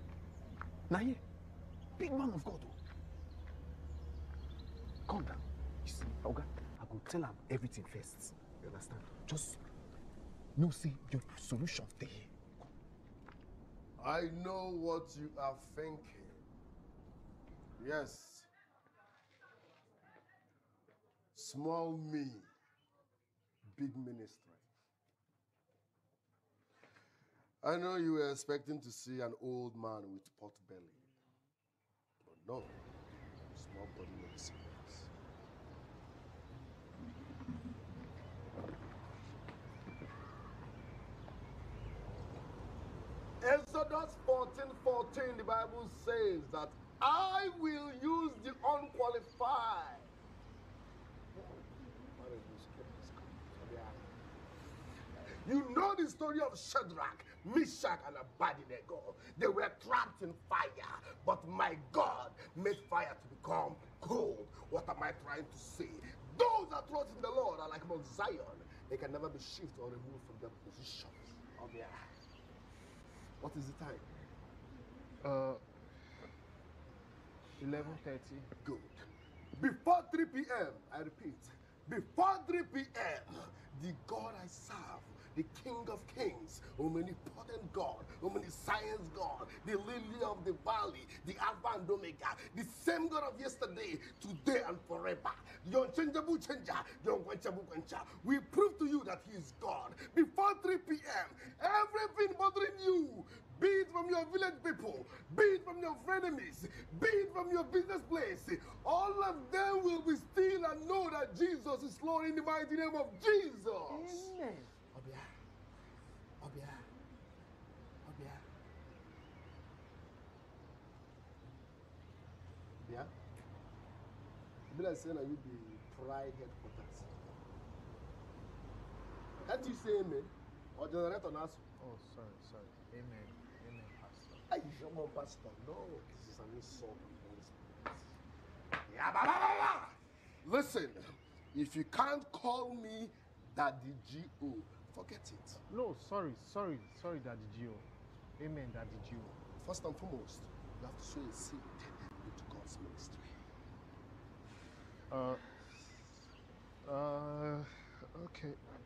Now here, big man of God. Come down. You see, Oga, I go tell him everything first. You understand? Just no see your solution there. I know what you are thinking. Yes. Small me, big ministry. I know you were expecting to see an old man with pot belly. But no, small body be serious. Exodus 14 14, the Bible says that I will use the unqualified. You know the story of Shadrach, Meshach, and Abednego. They were trapped in fire, but my God made fire to become cold. What am I trying to say? Those that trust in the Lord are like Mount Zion. They can never be shifted or removed from their positions. Oh, yeah. What is the time? Uh, 11.30. Good. Before 3 p.m., I repeat, before 3 p.m., the God I serve, the King of Kings, omnipotent God, omniscience God, the lily of the valley, the Alpha and Omega, the same God of yesterday, today, and forever, the unchangeable changer, the unquenchable quencher. We prove to you that He is God. Before 3 p.m., everything bothering you, be it from your village people, be it from your frenemies, be it from your business place, all of them will be still and know that Jesus is Lord in the mighty name of Jesus. Amen. Obia. Obia. Obia. Obia. Be like saying that you be pride headquarters. Can't you say amen? Or generator nas? Oh, sorry, sorry. Amen. Amen, Pastor. Hey, come on, Pastor. No, this is an insult on the Holy Spirit. Yeah, ba, ba, ba, ba. Listen, if you can't call me Daddy G.O., forget it. No, sorry, sorry, sorry, Daddy Gio. Amen, Daddy Gio. First and foremost, you have to sow a seed into God's ministry. Uh, uh, okay.